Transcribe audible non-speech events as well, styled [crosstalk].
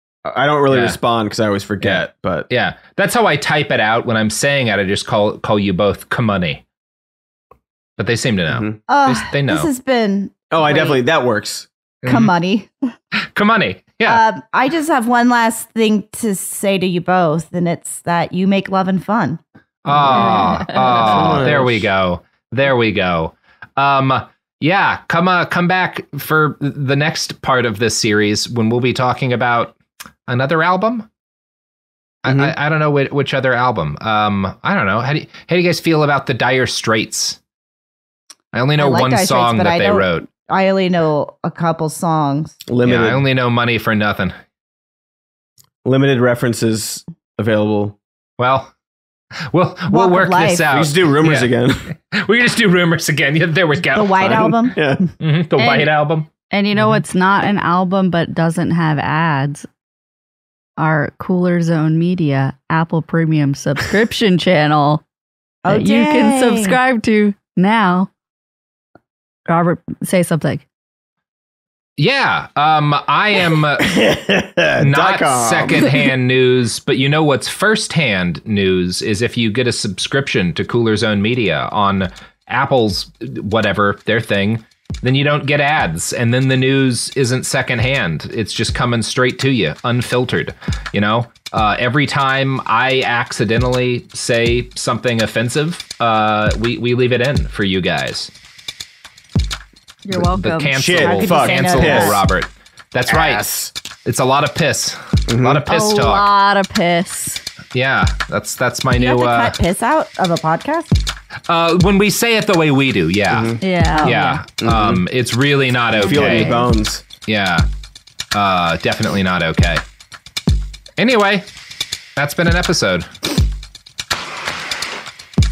I don't really Yeah. respond because I always forget, but Yeah, that's how I type it out when I'm saying it. I just call call you both Kamani. But they seem to know. Mhm. Uh, They- they know. This has been oh, I definitely that works. come money. Kamani. Yeah. Um, I just have one last thing to say to you both, and it's that you make love and fun. [laughs] Oh, oh, there we go. There we go. Um, yeah, come uh, come back for the next part of this series when we'll be talking about another album. Mhm. I, I, I don't know which, which other album. Um, I don't know. How do you, how do you guys feel about the Dire Straits? I only know I like one Dire song but that I they don't- wrote. I only know a couple songs. Limited Yeah, I only know money for nothing. limited references available. Well, we'll Walk we'll of work Life. this We out. just do rumors Yeah. again. [laughs] We can just do rumors again. Yeah, there we go. The White Fine. Album. Yeah. Mhm, the And- White Album. And you know Mhm. what's not an album but doesn't have ads? Our Cooler Zone Media Apple Premium subscription [laughs] channel Oh, that you can dang. subscribe to now. Robert, say something. Yeah, um, I am [laughs] not secondhand [laughs] news, but you know what's firsthand news is if you get a subscription to Cooler Zone Media on Apple's whatever their thing, then you don't get ads, and then the news isn't secondhand. It's just coming straight to you, unfiltered. You know, uh, every time I accidentally say something offensive, uh, we we leave it in for you guys. You're The welcome. cancelable, Shit, How could fuck, say no cancelable. Robert. That's right. Ass. It's a lot of piss. Mhm. A lot of piss a talk. lot of piss. Yeah, that's that's my You have new. to Uh, cut piss out of a podcast. uh, when we say it the way we do, yeah, Mhm. Yeah. Oh, yeah. Mhm. Um, it's really not Feel it in okay. your bones. Yeah, uh, definitely not okay. Anyway, that's been an episode. [laughs]